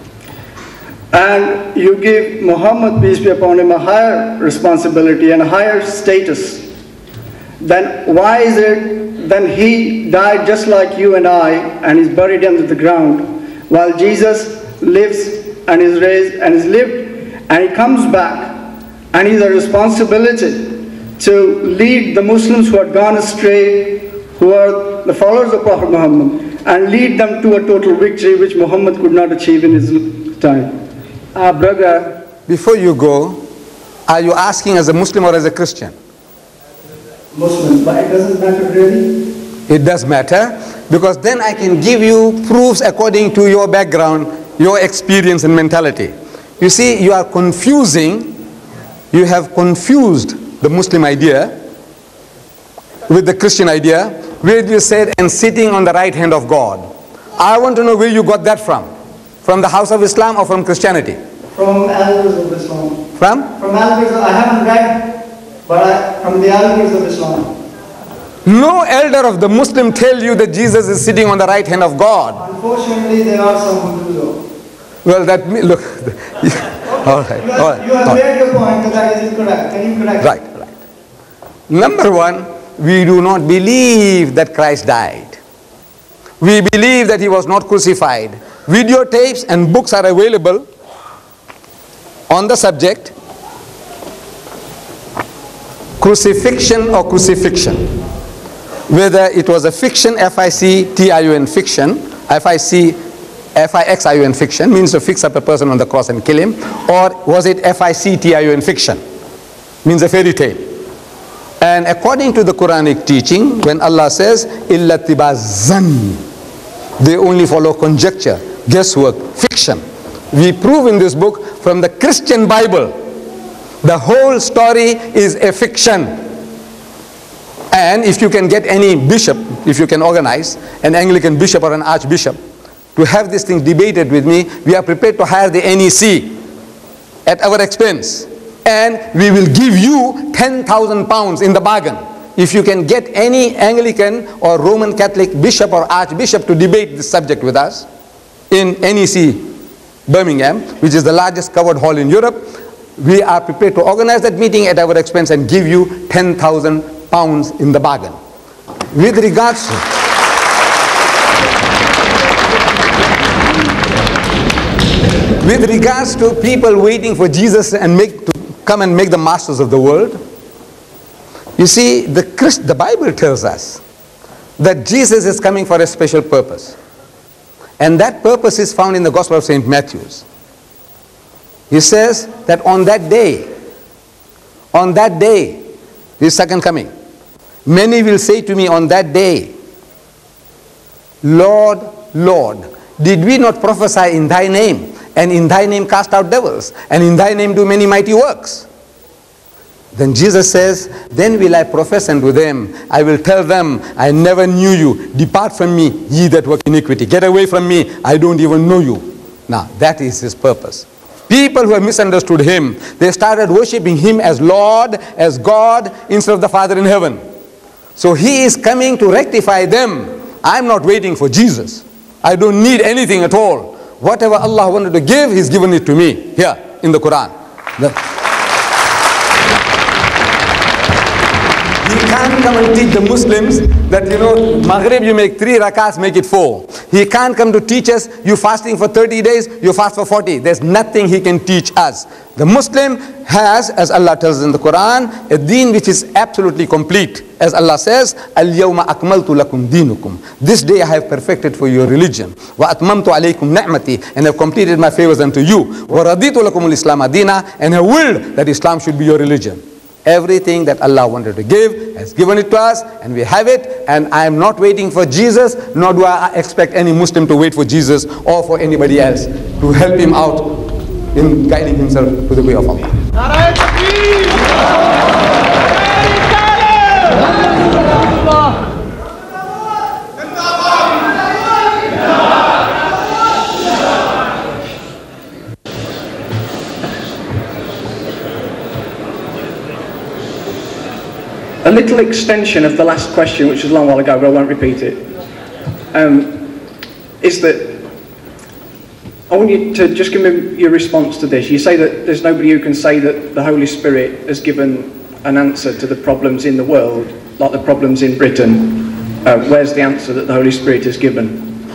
and you give Muhammad, peace be upon him, a higher responsibility and a higher status, then why is it then he died just like you and I and is buried under the ground while Jesus lives and is raised and is lived and he comes back and he's a responsibility to lead the Muslims who had gone astray, who are the followers of Prophet Muhammad, and lead them to a total victory which Muhammad could not achieve in his time. Uh, brother, before you go, are you asking as a Muslim or as a Christian? Muslim, but it doesn't matter really. It does matter because then I can give you proofs according to your background, your experience and mentality. You see, you are confusing, you have confused the Muslim idea with the Christian idea, where you said, and sitting on the right hand of God. I want to know where you got that from. From the house of Islam or from Christianity? From elders of Islam. From? From Al-Aqidah, I haven't read, but I, from the Al-Aqidah of Islam. No elder of the Muslim tell you that Jesus is sitting on the right hand of God. Unfortunately, there are some who do though. Well, that me- look. all right, You all have, right. you have made your point that that is incorrect. Can you correct? Right, right. Number one, we do not believe that Christ died. We believe that he was not crucified. Videotapes and books are available on the subject crucifixion or crucifixion. Whether it was a fiction, F I C T I U N fiction, F F-I-X-I-U-N fiction means to fix up a person on the cross and kill him. Or was it F-I-C-T-I-U-N fiction? Means a fairy tale. And according to the Quranic teaching, when Allah says, zan, they only follow conjecture, guesswork, fiction. We prove in this book from the Christian Bible, the whole story is a fiction. And if you can get any bishop, if you can organize an Anglican bishop or an archbishop to have this thing debated with me, we are prepared to hire the NEC at our expense. And we will give you 10,000 pounds in the bargain. If you can get any Anglican or Roman Catholic bishop or archbishop to debate this subject with us in NEC Birmingham, which is the largest covered hall in Europe, we are prepared to organize that meeting at our expense and give you 10,000 pounds in the bargain. With regards to with regards to people waiting for Jesus and make to come and make the masters of the world, you see, the, Christ, the Bible tells us that Jesus is coming for a special purpose. And that purpose is found in the Gospel of St. Matthew's. He says that on that day, on that day, his second coming, many will say to me on that day, Lord, Lord, did we not prophesy in thy name, and in thy name cast out devils, and in thy name do many mighty works? Then Jesus says, Then will I profess unto them, I will tell them, I never knew you. Depart from me, ye that work iniquity. Get away from me, I don't even know you. Now, that is his purpose. People who have misunderstood him, they started worshipping him as Lord, as God, instead of the Father in heaven. So he is coming to rectify them. I'm not waiting for Jesus. I don't need anything at all. Whatever Allah wanted to give, He's given it to me here in the Quran. He can't come and teach the Muslims that, you know, Maghrib you make three rakats, make it four. He can't come to teach us, you fasting for 30 days, you fast for 40. There's nothing he can teach us. The Muslim has, as Allah tells us in the Quran, a deen which is absolutely complete. As Allah says, Al-yawma akmaltu lakum dinukum. This day I have perfected for your religion. Wa atmamtu alaykum ni'mati. And have completed my favors unto you. Wa raditu lakum al-islam adina. And I willed that Islam should be your religion. Everything that Allah wanted to give has given it to us and we have it and I am not waiting for Jesus nor do I expect any Muslim to wait for Jesus or for anybody else to help him out in guiding himself to the way of Allah. Little extension of the last question, which was a long while ago, but I won't repeat it, um, is that I want you to just give me your response to this. You say that there's nobody who can say that the Holy Spirit has given an answer to the problems in the world, like the problems in Britain. Uh, where's the answer that the Holy Spirit has given?